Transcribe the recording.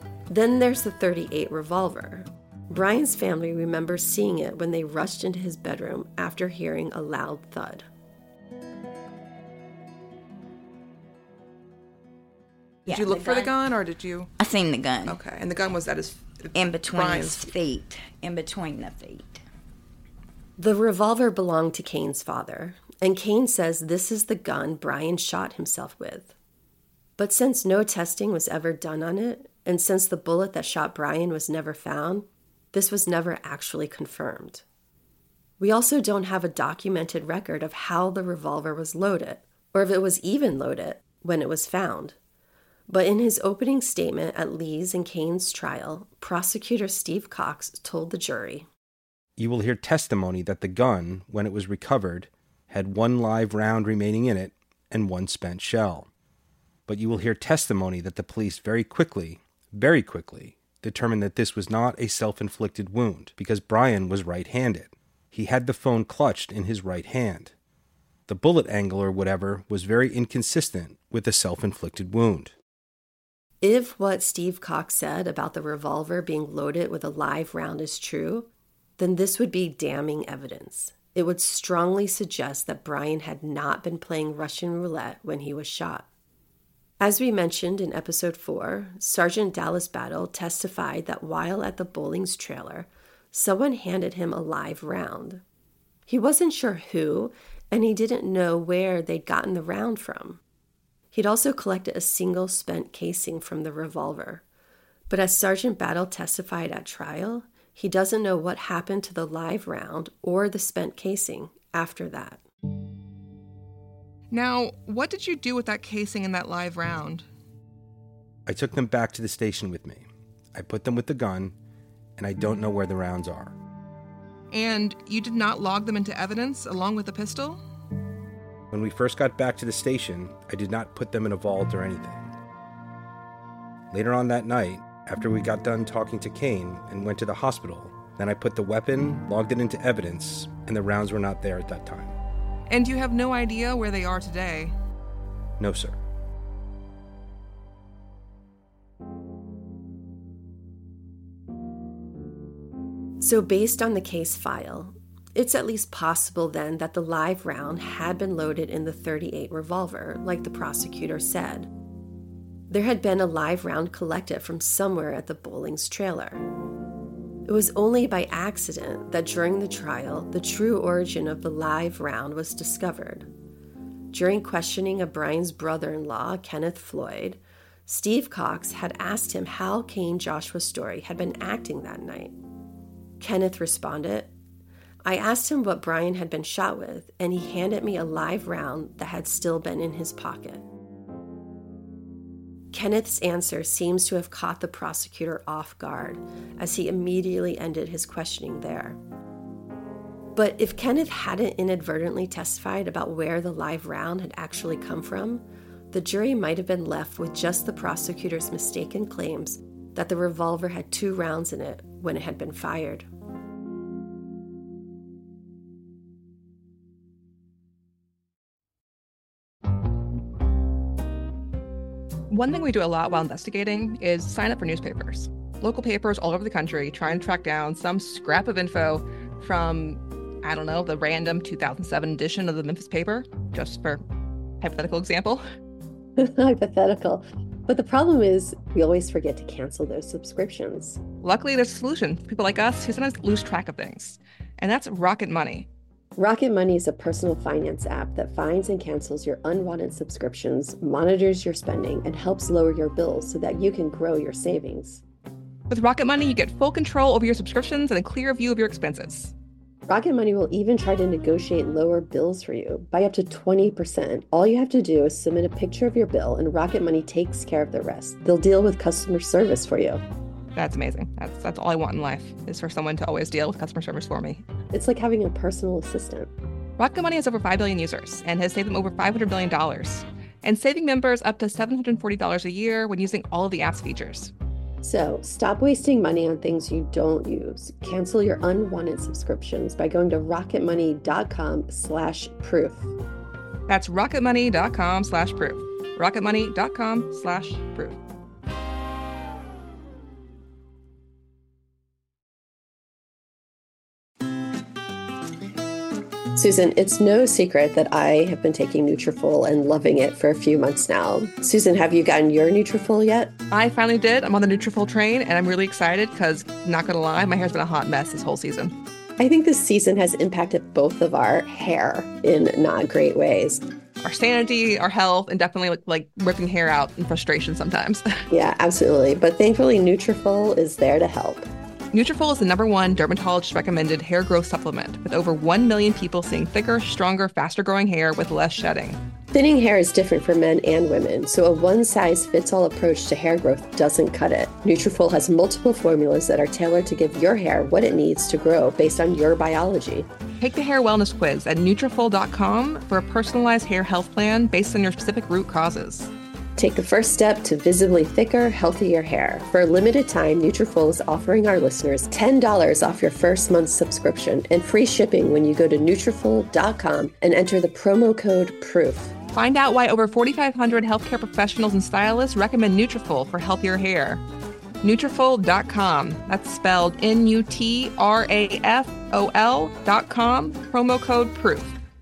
Then there's the 38 revolver. Brian's family remembers seeing it when they rushed into his bedroom after hearing a loud thud. Did Yeah, you look the for the gun. gun or did you? I seen the gun Okay, and the gun was at his. in between Brian's his feet. In between the feet. The revolver belonged to Kane's father, and Kane says this is the gun Brian shot himself with. But since no testing was ever done on it, and since the bullet that shot Brian was never found, this was never actually confirmed. We also don't have a documented record of how the revolver was loaded, or if it was even loaded when it was found. But in his opening statement at Lee's and Kane's trial, prosecutor Steve Cox told the jury You will hear testimony that the gun, when it was recovered, had one live round remaining in it and one spent shell. But you will hear testimony that the police very quickly, very quickly, determined that this was not a self inflicted wound because Brian was right handed. He had the phone clutched in his right hand. The bullet angle or whatever was very inconsistent with a self inflicted wound. If what Steve Cox said about the revolver being loaded with a live round is true, then this would be damning evidence. It would strongly suggest that Brian had not been playing Russian roulette when he was shot. As we mentioned in episode 4, Sergeant Dallas Battle testified that while at the Bowlings trailer, someone handed him a live round. He wasn't sure who, and he didn't know where they'd gotten the round from. He'd also collected a single spent casing from the revolver. But as Sergeant Battle testified at trial, he doesn't know what happened to the live round or the spent casing after that. Now, what did you do with that casing and that live round? I took them back to the station with me. I put them with the gun, and I don't know where the rounds are. And you did not log them into evidence along with the pistol? When we first got back to the station, I did not put them in a vault or anything. Later on that night, after we got done talking to Kane and went to the hospital, then I put the weapon, logged it into evidence, and the rounds were not there at that time. And you have no idea where they are today? No, sir. So, based on the case file, it's at least possible then that the live round had been loaded in the 38 revolver, like the prosecutor said. There had been a live round collected from somewhere at the Bowlings trailer. It was only by accident that during the trial, the true origin of the live round was discovered. During questioning of Brian's brother in law, Kenneth Floyd, Steve Cox had asked him how Kane Joshua Story had been acting that night. Kenneth responded, I asked him what Brian had been shot with, and he handed me a live round that had still been in his pocket. Kenneth's answer seems to have caught the prosecutor off guard, as he immediately ended his questioning there. But if Kenneth hadn't inadvertently testified about where the live round had actually come from, the jury might have been left with just the prosecutor's mistaken claims that the revolver had two rounds in it when it had been fired. One thing we do a lot while investigating is sign up for newspapers. Local papers all over the country try and track down some scrap of info from, I don't know, the random 2007 edition of the Memphis paper, just for hypothetical example. Hypothetical. But the problem is, we always forget to cancel those subscriptions. Luckily, there's a solution for people like us who sometimes lose track of things, and that's Rocket Money. Rocket Money is a personal finance app that finds and cancels your unwanted subscriptions, monitors your spending, and helps lower your bills so that you can grow your savings. With Rocket Money, you get full control over your subscriptions and a clear view of your expenses. Rocket Money will even try to negotiate lower bills for you by up to 20%. All you have to do is submit a picture of your bill, and Rocket Money takes care of the rest. They'll deal with customer service for you. That's amazing. That's that's all I want in life is for someone to always deal with customer service for me. It's like having a personal assistant. Rocket Money has over 5 billion users and has saved them over $500 billion, and saving members up to $740 a year when using all of the app's features. So stop wasting money on things you don't use. Cancel your unwanted subscriptions by going to rocketmoney.com slash proof. That's rocketmoney.com slash proof. rocketmoney.com slash proof. Susan, it's no secret that I have been taking Nutrafol and loving it for a few months now. Susan, have you gotten your Nutrafol yet? I finally did. I'm on the Nutrafol train, and I'm really excited because, not gonna lie, my hair's been a hot mess this whole season. I think this season has impacted both of our hair in not great ways. Our sanity, our health, and definitely like, like ripping hair out in frustration sometimes. Yeah, absolutely. But thankfully, Nutrafol is there to help. Nutrafol is the number one dermatologist recommended hair growth supplement, with over 1 million people seeing thicker, stronger, faster growing hair with less shedding. Thinning hair is different for men and women, so a one-size-fits-all approach to hair growth doesn't cut it. Nutrafol has multiple formulas that are tailored to give your hair what it needs to grow based on your biology. Take the hair wellness quiz at Nutrafol.com for a personalized hair health plan based on your specific root causes. Take the first step to visibly thicker, healthier hair. For a limited time, Nutrafol is offering our listeners $10 off your first month's subscription and free shipping when you go to Nutrafol.com and enter the promo code PROOF. Find out why over 4,500 healthcare professionals and stylists recommend Nutrafol for healthier hair. Nutrafol.com. That's spelled dot com. Promo code PROOF.